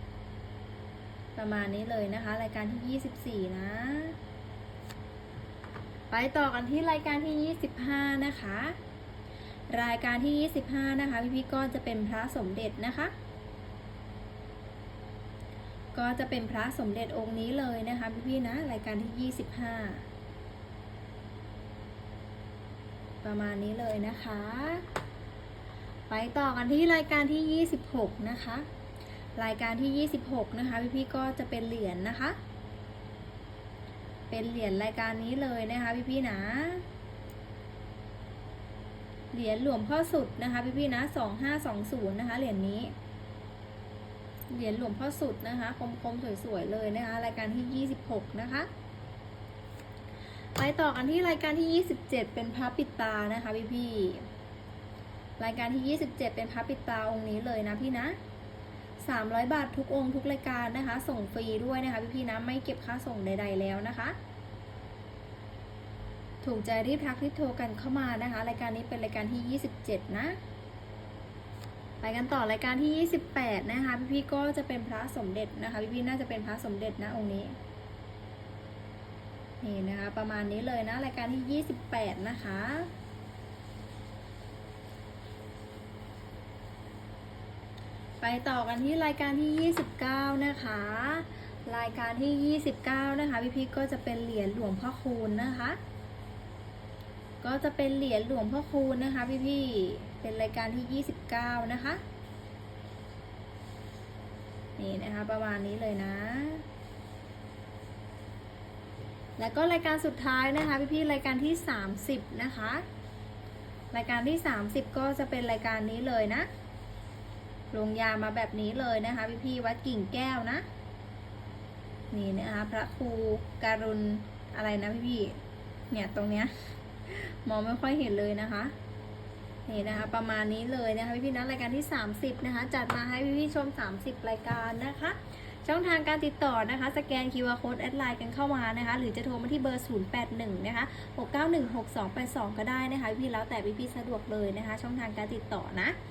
ๆประมาณนี้เลยนะคะ รายการที่ 24 นะ ไปต่อกันที่รายการที่ 25 นะคะ รายการที่ 25 นะคะ พี่ๆก็จะเป็นพระสมเด็จนะคะ ก็จะเป็นพระสมเด็จองค์นี้เลยนะคะพี่ๆนะ รายการที่ 25 ประมาณนี้เลยนะคะ ไปต่อกันที่รายการที่ 26 นะคะ รายการที่ 26 นะคะ พี่ๆก็จะเป็นเหรียญนะคะ เป็นเหรียญรายการนี้เลยนะคะพี่ๆนะเหรียญหลวงพ่อสุดนะคะพี่ๆนะสองห้าสองศูนย์นะคะเหรียญนี้ เหรียญหลวงพ่อสุดนะคะ คมๆสวยๆเลยนะคะ รายการที่ยี่สิบหกนะคะ ไปต่อกันที่รายการที่ยี่สิบเจ็ดเป็นพระปิดตานะคะพี่ๆรายการที่ยี่สิบเจ็ดเป็นพระปิดตาองค์นี้เลยนะพี่นะสามร้อยบาททุกองค์ทุกรายการนะคะ ส่งฟรีด้วยนะคะพี่ๆนะไม่เก็บค่าส่งใด ๆ แล้วนะคะ ถูกใจรีบทักรีบโทรกันเข้ามานะคะ รายการนี้เป็นรายการที่ 27 นะ ไปกันต่อรายการที่ 28 นะคะพี่ๆก็จะเป็นพระสมเด็จนะคะพี่ๆน่าจะเป็นพระสมเด็จนะองค์นี้ นี่นะคะ ประมาณนี้เลยนะ รายการที่ 28 นะคะไปต่อกันที่รายการที่ 29 นะคะ รายการที่ 29 นะคะ พี่ๆก็จะเป็นเหรียญหลวงพ่อคูณนะคะ ก็จะเป็นเหรียญหลวงพ่อคูณนะคะพี่ๆเป็นรายการที่ 29 นะคะ นี่นะคะประมาณนี้เลยนะ แล้วก็รายการสุดท้ายนะคะพี่ๆรายการที่ 30 นะคะ รายการที่ 30 ก็จะเป็นรายการนี้เลยนะลงยามาแบบนี้เลยนะคะพี่พี่ๆวัดกิ่งแก้วนะ นี่นะคะพระครูการุณอะไรนะพี่พี่ๆเนี่ยตรงเนี้ยมองไม่ค่อยเห็นเลยนะคะนี่นะคะประมาณนี้เลยนะคะพี่พี่ๆนะรายการที่ 30 นะคะ จัดมาให้พี่พี่ๆชม 30 รายการนะคะ ช่องทางการติดต่อนะคะ สแกน QR code แอดไลน์กันเข้ามานะคะ หรือจะโทรมาที่เบอร์ 081 นะคะ 6916282 ก็ได้นะคะ พี่แล้วแต่พี่ๆสะดวกเลยนะคะ ช่องทางการติดต่อนะ